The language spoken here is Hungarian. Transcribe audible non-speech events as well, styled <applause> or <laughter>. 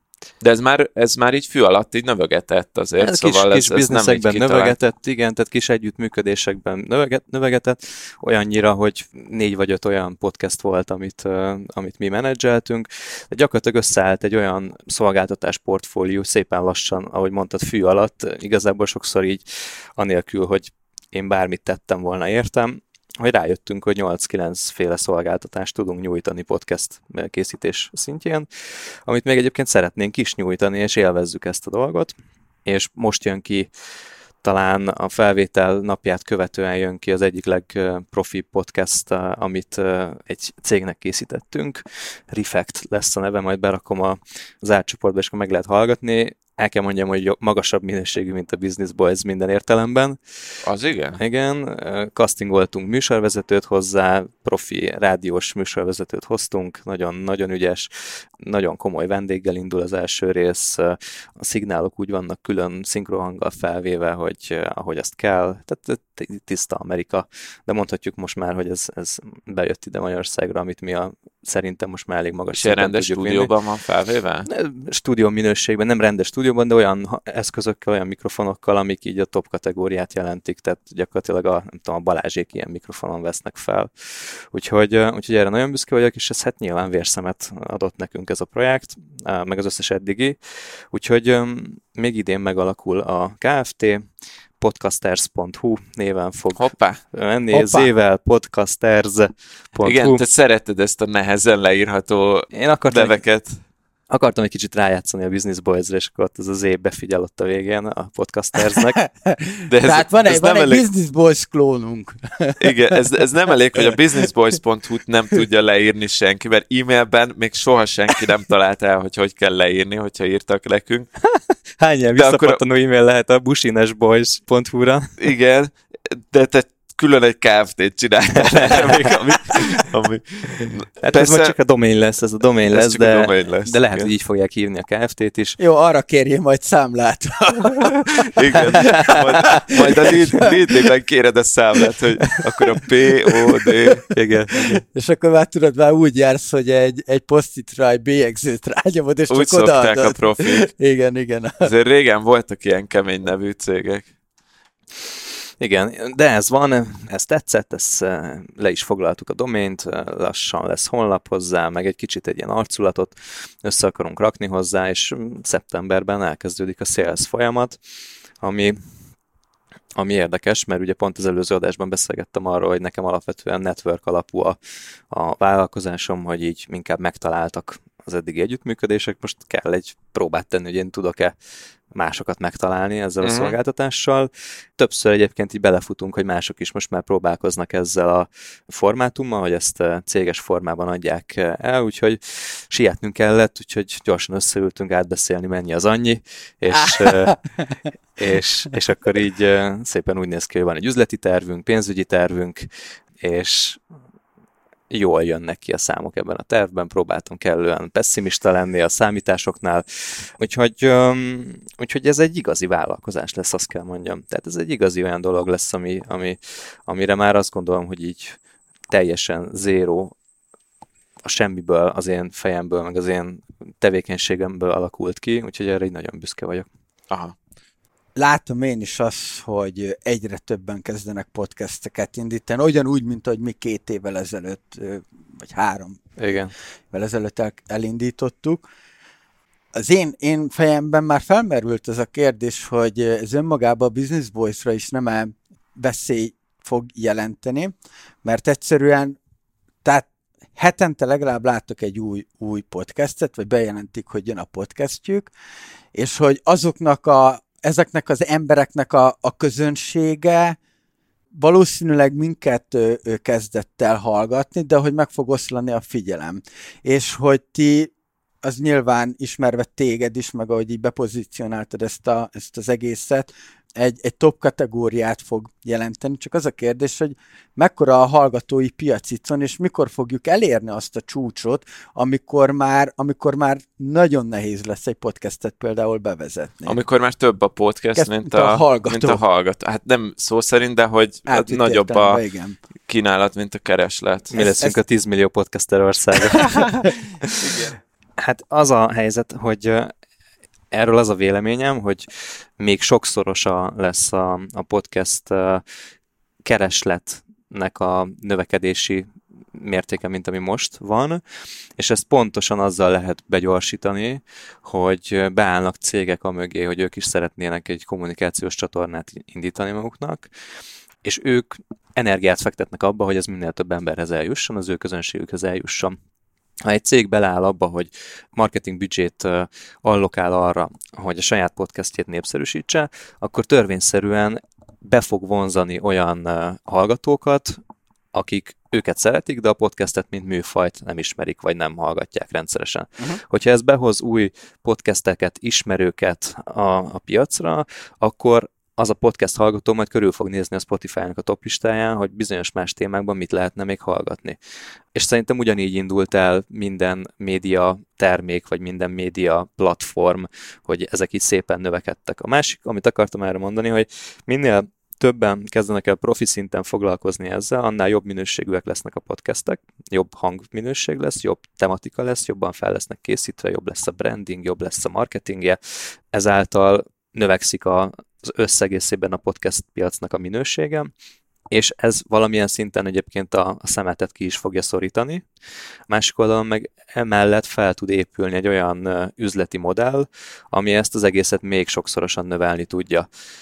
De ez már, ez már így fű alatt így növegetett azért, ez szóval kis, ez, kis ez nem így növegetett, igen, tehát kis együttműködésekben növeget, növegetett, olyannyira, hogy négy vagy öt olyan podcast volt, amit, amit mi menedzseltünk, de gyakorlatilag összeállt egy olyan szolgáltatás portfólió szépen lassan, ahogy mondtad, fű alatt, igazából sokszor így anélkül, hogy én bármit tettem volna értem, hogy rájöttünk, hogy 8-9 féle szolgáltatást tudunk nyújtani podcast készítés szintjén, amit még egyébként szeretnénk is nyújtani, és élvezzük ezt a dolgot. És most jön ki talán a felvétel napját követően jön ki az egyik legprofi podcast, amit egy cégnek készítettünk. Refect lesz a neve, majd berakom az átcsoportba, és akkor meg lehet hallgatni el kell mondjam, hogy magasabb minőségű, mint a Business Boys minden értelemben. Az igen? Igen, castingoltunk műsorvezetőt hozzá, profi rádiós műsorvezetőt hoztunk, nagyon-nagyon ügyes, nagyon komoly vendéggel indul az első rész, a szignálok úgy vannak külön szinkrohanggal felvéve, hogy ahogy azt kell, tehát tiszta Amerika, de mondhatjuk most már, hogy ez, ez bejött ide Magyarországra, amit mi a szerintem most már elég magas És rendes stúdióban vinni. van felvéve? Stúdió minőségben, nem rendes stúdióban, de olyan eszközökkel, olyan mikrofonokkal, amik így a top kategóriát jelentik, tehát gyakorlatilag a, nem tudom, a Balázsék ilyen mikrofonon vesznek fel. Úgyhogy, úgyhogy erre nagyon büszke vagyok, és ez hát nyilván vérszemet adott nekünk ez a projekt, meg az összes eddigi. Úgyhogy még idén megalakul a KFT, podcasters.hu néven fog Hoppá. menni, Hoppá. zével podcasters.hu. Igen, te szereted ezt a nehezen leírható Én akartam neveket. Egy akartam egy kicsit rájátszani a Business Boys-re, és akkor ott az az év befigyel ott a végén a podcastersnek. De ez, Tehát van, ez egy, van egy elég... Business Boys klónunk. Igen, ez, ez nem elég, hogy a <laughs> businessboys.hu-t nem tudja leírni senki, mert e-mailben még soha senki nem talált el, hogy hogy kell leírni, hogyha írtak nekünk. Hány ilyen visszapattanó akkor... e-mail lehet a businesboys.hu-ra? Igen, de te külön egy KFT-t csináltál <laughs> ami, ami, hát persze, ez majd csak a domain lesz, ez a domain lesz, de, domain lesz, de lehet, igen. hogy így fogják hívni a KFT-t is. Jó, arra kérjél majd számlát. <laughs> igen, majd, majd a lead, kéred a számlát, hogy akkor a P, O, D. Igen. És akkor már tudod, már úgy jársz, hogy egy, egy posztitra, egy bélyegzőt rányomod, és úgy csak odaadod. a profit. Igen, igen. Azért régen voltak ilyen kemény nevű cégek. Igen, de ez van, ez tetszett, ezt eh, le is foglaltuk a domént, eh, lassan lesz honlap hozzá, meg egy kicsit egy ilyen arculatot össze akarunk rakni hozzá, és mm, szeptemberben elkezdődik a sales folyamat, ami ami érdekes, mert ugye pont az előző adásban beszélgettem arról, hogy nekem alapvetően network alapú a, a vállalkozásom, hogy így inkább megtaláltak az eddigi együttműködések, most kell egy próbát tenni, hogy én tudok-e másokat megtalálni ezzel uh-huh. a mhm. szolgáltatással. Többször egyébként így belefutunk, hogy mások is most már próbálkoznak ezzel a formátummal, hogy ezt eh, céges formában adják eh, el, úgyhogy sietnünk kellett, úgyhogy gyorsan összeültünk átbeszélni, mennyi az annyi, és, eh, és, és akkor így szépen úgy néz ki, hogy van egy üzleti tervünk, pénzügyi tervünk, és jól jönnek ki a számok ebben a tervben, próbáltam kellően pessimista lenni a számításoknál, úgyhogy, um, úgyhogy ez egy igazi vállalkozás lesz, azt kell mondjam. Tehát ez egy igazi olyan dolog lesz, ami, ami, amire már azt gondolom, hogy így teljesen zéró a semmiből, az én fejemből, meg az én tevékenységemből alakult ki, úgyhogy erre így nagyon büszke vagyok. Aha. Látom én is azt, hogy egyre többen kezdenek podcasteket indítani, ugyanúgy, mint ahogy mi két évvel ezelőtt, vagy három Igen. évvel ezelőtt el, elindítottuk. Az én, én fejemben már felmerült ez a kérdés, hogy ez önmagában a Business Boys-ra is nem -e veszély fog jelenteni, mert egyszerűen, tehát hetente legalább láttok egy új, új podcastet, vagy bejelentik, hogy jön a podcastjük, és hogy azoknak a, ezeknek az embereknek a, a közönsége valószínűleg minket ő, ő kezdett el hallgatni, de hogy meg fog oszlani a figyelem. És hogy ti az nyilván ismerve téged is, meg ahogy így bepozícionáltad ezt, a, ezt az egészet, egy, egy top kategóriát fog jelenteni, csak az a kérdés, hogy mekkora a hallgatói piacicon, és mikor fogjuk elérni azt a csúcsot, amikor már, amikor már nagyon nehéz lesz egy podcastet például bevezetni. Amikor már több a podcast, Kezd, mint, mint a a, hallgató. mint a hallgató. Hát nem szó szerint, de hogy hát nagyobb a értelemben, igen. kínálat, mint a kereslet. Mi Ez- leszünk ez- a 10 millió podcaster országa. <laughs> Igen. Hát az a helyzet, hogy erről az a véleményem, hogy még sokszorosa lesz a, a podcast keresletnek a növekedési mértéke, mint ami most van, és ezt pontosan azzal lehet begyorsítani, hogy beállnak cégek a mögé, hogy ők is szeretnének egy kommunikációs csatornát indítani maguknak, és ők energiát fektetnek abba, hogy ez minél több emberhez eljusson, az ő közönségükhez eljusson. Ha egy cég beleáll abba, hogy marketing büdzsét allokál arra, hogy a saját podcastjét népszerűsítse, akkor törvényszerűen be fog vonzani olyan hallgatókat, akik őket szeretik, de a podcastet, mint műfajt nem ismerik, vagy nem hallgatják rendszeresen. Uh-huh. Hogyha ez behoz új podcasteket, ismerőket a, a piacra, akkor az a podcast hallgató majd körül fog nézni a Spotify-nak a top listáján, hogy bizonyos más témákban mit lehetne még hallgatni. És szerintem ugyanígy indult el minden média termék, vagy minden média platform, hogy ezek így szépen növekedtek. A másik, amit akartam erre mondani, hogy minél többen kezdenek el profi szinten foglalkozni ezzel, annál jobb minőségűek lesznek a podcastek, jobb hangminőség lesz, jobb tematika lesz, jobban fel lesznek készítve, jobb lesz a branding, jobb lesz a marketingje, ezáltal növekszik a, az összegészében a podcast piacnak a minősége, és ez valamilyen szinten egyébként a, a szemetet ki is fogja szorítani. Másik oldalon meg emellett fel tud épülni egy olyan üzleti modell, ami ezt az egészet még sokszorosan növelni tudja.